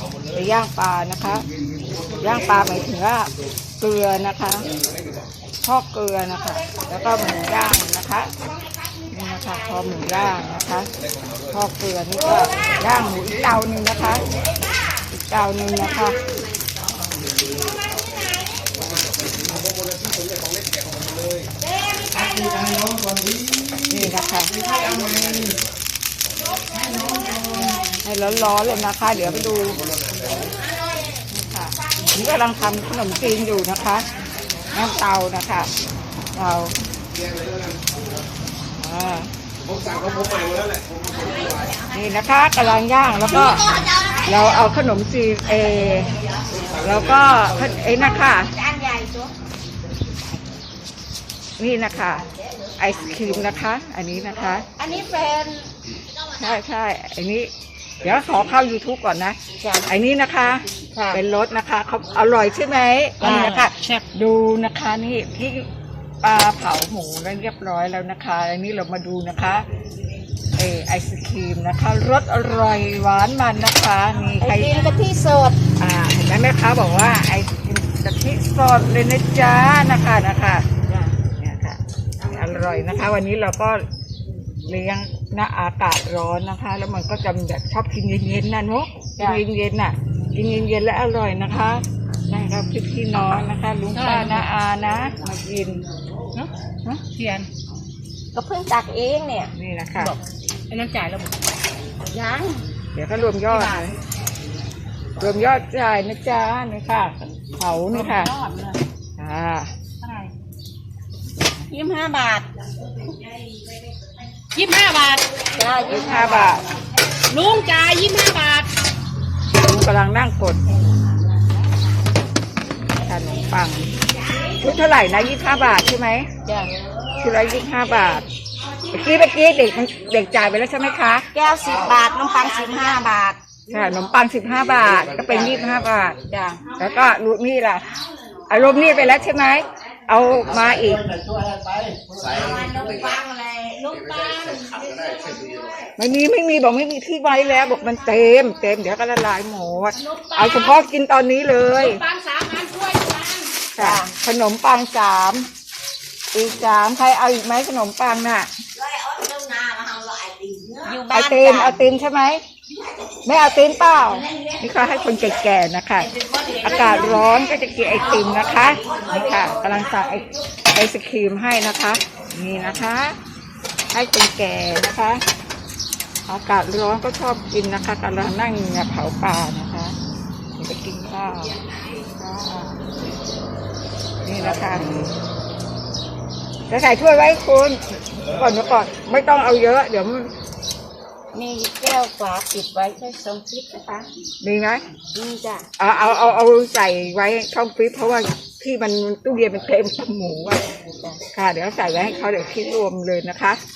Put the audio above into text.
ไปย่างปลานะคะ ย่างปลาหมายถึงว่าเกลือนะคะทอดเกลือนะคะ แล้วก็หมูย่างนะคะนี่นะคะพอหมูย่างนะคะทอดเกลือนี่ก็ย่างหมูอีกเตาหนึ่งนะคะ อีกเตาหนึ่งนะคะนี่นะคะ ให้ร้อนๆเลยนะคะ เดี๋ยวไปดูนี่ค่ะนี่กำลังทำขนมจีนอยู่นะคะน้ำเตานะคะเตาอ่านี่นะคะกำลังย่างแล้วก็เราเอาขนมจีนเออแล้วก็ไอ้นะคะจานใหญ่ตัวนี่นะคะ ไอศครีมนะคะ อันนี้นะคะ อันนี้แฟนใช่ใช่อันนี้ เดี๋ยวขอเข้า YouTube ก่อนนะอันนี้นะคะค่ะเป็นรสนะคะเขาอร่อยใช่ไหมอ่านี่นะคะ แซ่บดูนะคะนี่ที่ปลาเผาหมูแล้วเรียบร้อยแล้วนะคะ อันนี้เรามาดูนะคะเออไอศครีมนะคะรสอร่อยหวานมันนะคะนี่ไอใครติมกะทิสดอ่าเห็นไหมแม่ค้าบอกว่าไอศครีมกะทิสดเลยนะจ๊ะนะคะนะคะ เนี่ยค่ะอร่อยนะคะ วันนี้เราก็ เลี้ยงหน้าอากาศร้อนนะคะ แล้วมันก็จะแบบชอบกินเย็นๆนะเนาะกินเย็นๆน่ะกินเย็นๆแล้วอร่อยนะคะนะครับพี่พี่น้องนะคะลุงป้าน้าอานะมากินเนาะเนาะเทียนก็เพิ่งตักเองเนี่ยนี่นะคะอันนั้นจ่ายแล้วบอกยังเดี๋ยวก็รวมยอดนะรวมยอดจ่ายนะจ๊ะนี่ค่ะเผานี่ค่ะยอดเลยอ่าเท่าไหร่ยี่สิบห้าบาท ยี่สิบห้าบาท จ้ายี่ยี่สิสิบบห้าห้าบาทลุงจ่ายยี่สิบห้าบาท ลุงกำลังนั่งกดขนมปัง ชุดเท่าไหร่นะยี่สิบห้าบาทใช่ไหมจ้าชุดละยี่สิบห้าบาท เมื่อกี้เมื่อกี้เด็กมันเด็กจ่ายไปแล้วใช่ไหมคะ แก้วสิบบาทน้ำปังสิบห้าบาทค่ะขนมปังสิบห้าบาท ก็เป็นยี่สิบห้าบาท จ้าแล้วก็รูนี่ล่ะ อารมณ์นี่ไปแล้วใช่ไหม เอามาอีกน้ำปั งอะไรน้ำปังไม่มีไม่มีบอกไม่มีที่ไว้แล้ว บอกมันเต็มเต็มเดี๋ยวก็ละลายหมดเอาเฉพาะกินตอนนี้เลยปังสามอันถ้วยปังค่ะ ขนมปังสามอีกสามใครเอาอีกไหมขนมปังน่ะอยู่ไอบ้านติมเอาติมใช่ไหมไม่เอาติมเปล่า นี่เขาให้คนแก่ๆนะคะ อากาศร้อนก็จะกินไอติมนะคะนี่ค่ะกำลังสั่งไอไอศครีมให้นะคะ นี่นะคะ ให้คนแก่นะคะ อากาศร้อนก็ชอบกินนะคะกำลังนั่งเนี่ยเผาปลานะคะเดี๋ยวไปกินข้าวค่ะนี่นะคะจะใส่ถ้วยไว้คุณก่อนเดี๋ยวก่อน ไม่ต้องเอาเยอะ เดี๋ยวมันมีแก้วฝาปิดไว้แค่สองฟิตนะคะมีไหมนี่จ้าเอาเอาเอาเอาใส่ไว้ช่องฟรีซเพราะว่า ที่มันตู้เย็นมันเต็มหมูอะค่ะ เดี๋ยวใส่ไว้ให้เขาเดี๋ยวคิดรวมเลยนะคะ